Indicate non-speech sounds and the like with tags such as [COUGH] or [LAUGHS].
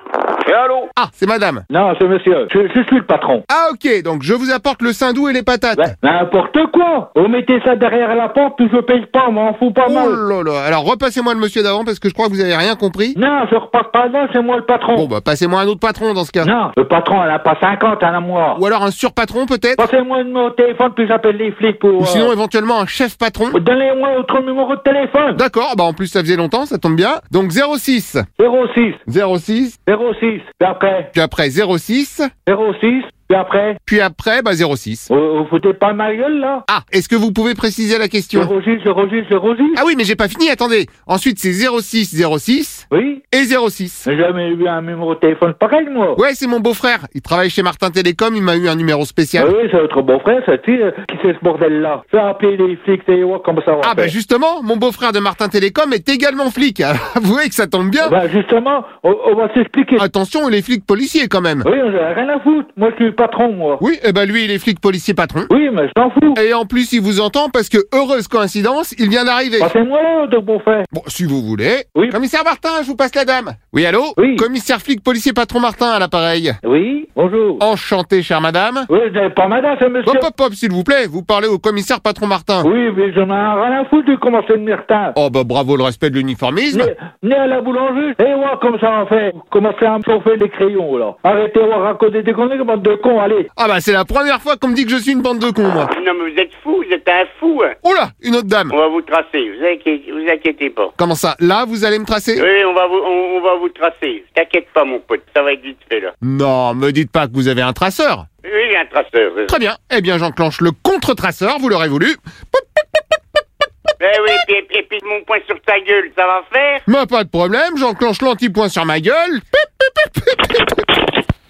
Et allô Ah, c'est madame. Non, c'est monsieur. Je, je suis le patron. Ah ok, donc je vous apporte le saindoux et les patates. Ouais, N'importe quoi Vous mettez ça derrière la porte, je paye pas, m'en fous pas Oh mal. là là, alors repassez-moi le monsieur d'avant parce que je crois que vous avez rien compris. Non, je repasse pas là, c'est moi le patron. Bon ben, bah passez-moi un autre patron dans ce cas. Non, le patron, elle a pas 50, elle a moi. Ou alors un surpatron peut-être Passez-moi le numéro de téléphone, puis j'appelle les flics pour... Ou euh, sinon éventuellement un chef patron Donnez-moi votre numéro de téléphone. D'accord, bah en plus ça faisait longtemps, ça tombe bien. Donc 06, 06, 06, 06, puis après, puis après 06, 06, puis après. puis après bah 06. Vous, vous foutez pas ma gueule, là Ah, est-ce que vous pouvez préciser la question 06, 06, 06 Ah oui, mais j'ai pas fini, attendez. Ensuite c'est 06, 06 Oui et 06. J'ai jamais eu un numéro de téléphone pareil, moi. Ouais, c'est mon beau-frère, il travaille chez Martin Télécom, il m'a eu un numéro Ah spécial. oui, c'est votre beau-frère, ça, tu sais, euh, qui c'est ce bordel-là Je vais appeler les flics, et voir comment ça va Ah bah faire. justement, mon beau-frère de Martin Télécom est également flic. [LAUGHS] Alors, Avouez que ça Ah, tombe bien. Bah, justement, on, on va s'expliquer. Attention, il est flic policier quand même. Oui, on a rien à foutre. Moi, je suis le patron, moi. Oui, eh bah lui il est flic policier patron. Oui, mais je t'en fous. Et en plus il vous entend parce que heureuse coïncidence, il vient d'arriver. Passez-moi là, votre beau-frère. Bon, si vous voulez. Ah. Oui. Commissaire Martin, je vous passe la dame. Oui, allô Oui. Commissaire flic, policier patron Martin à l'appareil. Oui, Ah. bonjour. Enchanté, chère madame. Oui, je n'ai pas madame, c'est monsieur. Hop, hop, hop, s'il vous plaît, vous parlez au commissaire patron Martin. Oui, mais j'en ai rien à foutre de commencer le mertin. Oh, bah bravo le respect de l'uniformisme. Venez venez à la boulangerie et voir comme ça on fait. Commencez à me chauffer les crayons, là. Arrêtez de raconter des conneries, bande de cons, allez. Ah, bah c'est la première fois qu'on me dit que je suis une bande de cons, moi. Non, mais vous êtes fou, vous êtes un fou. hein. Oh là, une autre dame. On va vous tracer, vous inquiétez, vous inquiétez pas. Comment ça Là, vous allez me tracer Oui, on va vous, on, on va vous tracer. T'inquiète pas, mon pote, ça va être vite fait, là. Non, me dites pas que vous avez un traceur. Oui, il y a un traceur. euh. Très bien. Eh bien, j'enclenche le contre-traceur, vous l'aurez voulu. Poup. Eh oui, et puis, et puis mon poing sur ta gueule, ça va faire Mais pas de problème, j'enclenche l'antipoint sur ma gueule. Poup, poup, poup, poup,